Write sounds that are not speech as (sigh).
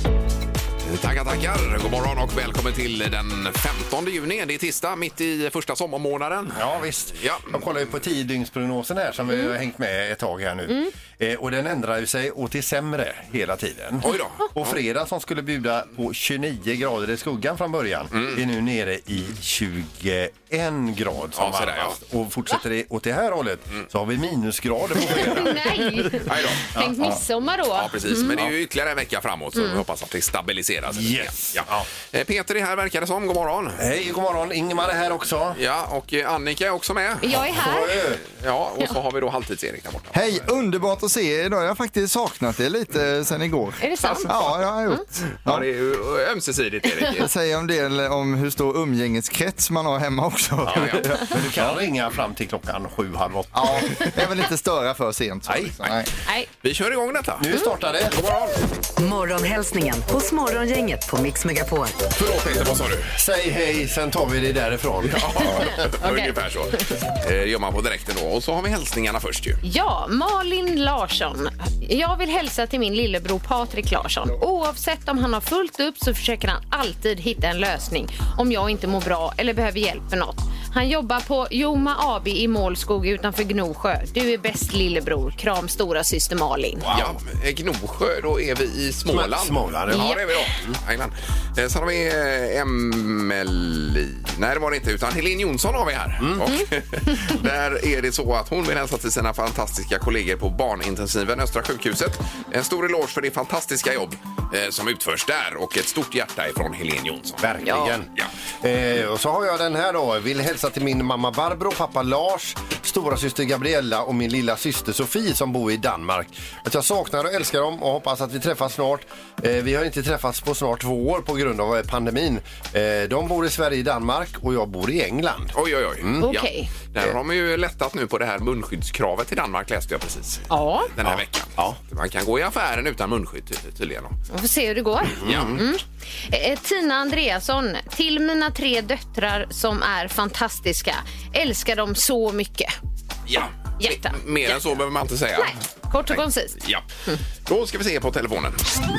Tackar, tackar. God morgon och välkommen till den 15 juni. Det är tisdag, mitt i första sommarmånaden. Ja visst. Ja. Mm. Jag kollar ju på tiodygnsprognosen här som vi har hängt med ett tag här nu. Eh, och den ändrar ju sig åt det sämre hela tiden. Oj då. Och fredag som skulle bjuda på 29 grader i skuggan från början Mm. är nu nere i 21 grad som Ja, Mm. så där, varmast. Och fortsätter det åt det här hållet så har vi minusgrader (laughs) på fredag. Nej, Aj då. tänk midsommar då. Mm. Ja, precis. Men det är ju ytterligare en vecka framåt så vi hoppas att det stabiliseras. lite Yes. grann. Ja. Eh, Peter är här verkar det som. God morgon. Hej, god morgon. Ingemar är här också. Ja, och eh, Annika är också med. Jag är här. Ja, och så har vi då Halvtids-Erik där borta. Hej, underbart att se er idag. Jag har faktiskt saknat er lite sen igår. Är det sant? Alltså. Mm. Ja, jag har gjort. Ja, Ja. det är ju eh, ömsesidigt, Erik. Det säger en del om hur stor umgängeskrets man har hemma också. (laughs) Ja, ja. (laughs) Men du kan ringa fram till klockan sju, halv åtta. Ja, jag vill inte störa för sent. så Nej, liksom. nej. Nej, Vi kör igång detta. Nu startar det. Mm. God morgon. Morgonhälsningen hos Morgongänget på Mix Megapol. Förlåt Peter, vad sa du? Säg hej, sen tar vi det därifrån. (laughs) Ungefär så. Eh, Det gör man på direkten då. Och så har vi hälsningarna först ju. Ja, Malin Larsson. Jag vill hälsa till min lillebror Patrik Larsson. Oavsett om han har fullt upp så försöker han alltid hitta en lösning om jag inte mår bra eller behöver hjälp med något. Han jobbar på Joma AB i Målskog utanför Gnosjö. Du är bäst lillebror. Kram stora syster Malin. Ja, eh, Gnosjö, då är vi i Småland. Småland, ja. ja. det är vi då. Jajamän. Eh, Sen har vi eh, Emily... Nej, det var det inte, utan Helene Jonsson har vi här. Och (laughs) där är det så att hon vill hälsa till sina fantastiska kollegor på barnintensiven Östra sjukhuset. En stor eloge för det fantastiska jobb eh, som utförs där och ett stort hjärta ifrån Helene Jonsson. Verkligen. Ja. Eh, och så har jag den här då. Vill hälsa till min mamma Barbro, pappa Lars, stora syster Gabriella och min lilla syster Sofie som bor i Danmark. Att jag saknar och älskar dem och hoppas att vi träffas snart. Eh, vi har inte träffats på snart två år på grund av eh, pandemin. Eh, de bor i Sverige, i Danmark och jag bor i England. Oj, oj, oj. Okej. Ja. Där har de ju lättat nu på det här munskyddskravet i Danmark läste jag precis. Ja, Den här veckan. Man kan gå i affären utan munskydd ty- tydligen. vi får se hur det går. Ja. Eh, Tina Andreasson, till mina tre döttrar som är fantastiska. Älskar dem så mycket. ja. Hjärta. M- Mer än så behöver man inte säga. Nej, kort och koncist. Ja. Då ska vi se på telefonen.